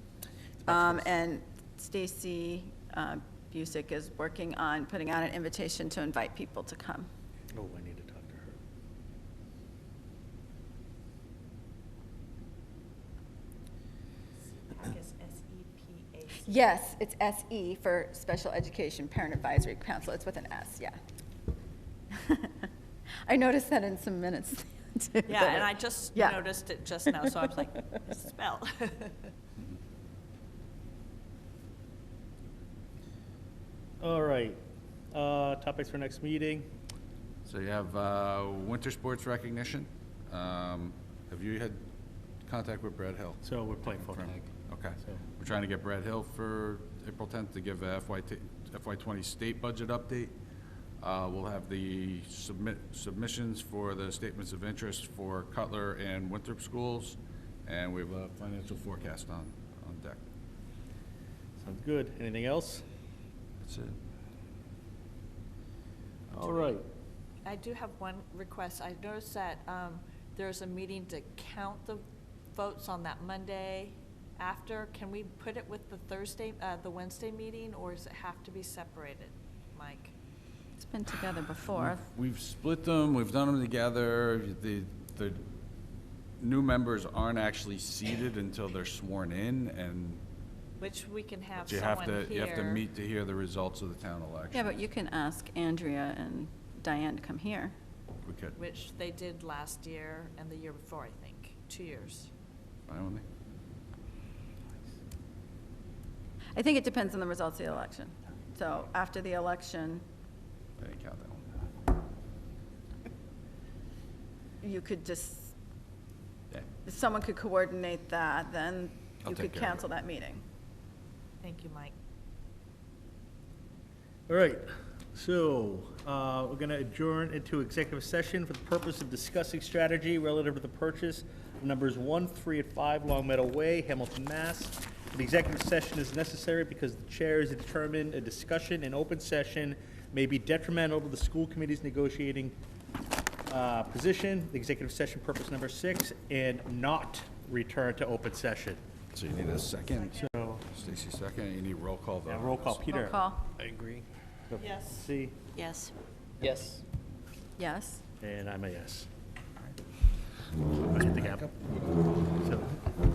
about Um, close. and Stacy uh, Busick is working on putting out an invitation to invite people to come. Oh, I need to talk to her. Yes, it's SE for Special Education Parent Advisory Council. It's with an S, yeah. I noticed that in some minutes. too, Yeah, that and it- I just Yeah. noticed it just now, so I was like, spell. All right, uh, topics for next meeting. So you have uh, winter sports recognition. Um, Have you had contact with Brad Hill? So we're playing for Confirm. Okay. So- We're trying to get Brad Hill for April 10th to give a FY t- FY '20 state budget update. Uh, We'll have the submit, submissions for the statements of interest for Cutler and Winthrop schools, and we have a financial forecast on, on deck. Sounds good. Anything else? That's it. All right. I do have one request. I noticed that um, there's a meeting to count the votes on that Monday after. Can we put it with the Thursday, uh, the Wednesday meeting, or does it have to be separated, Mike? It's been together before. We've split them, we've done them together. The, the new members aren't actually seated until they're sworn in, and Which we can have but you have someone here. to, you have to meet to hear the results of the town election. Yeah, but you can ask Andrea and Diane to come here. We could, Which they did last year and the year before, I think, two years. fine with me. I think it depends on the results of the election. So after the election, I didn't count that one. you could just, Yeah. someone could coordinate that, then I'll you could take care of it. cancel that meeting. Thank you, Mike. All right, so uh, we're going to adjourn into executive session for the purpose of discussing strategy relative to the purchase of numbers 1, 3, and 5 Long Meadow Way, Hamilton, Mass. An executive session is necessary because the chair is determined a discussion in open session may be detrimental to the school committee's negotiating uh, position, executive session purpose number 6, and not return to open session. So you need a second, So, Stacy second, you need roll call vote. yeah, on roll call, this. Peter. Roll call, I agree. Yes. See, Yes. Yes. yes? and I'm a yes. I'll hit the gap. So,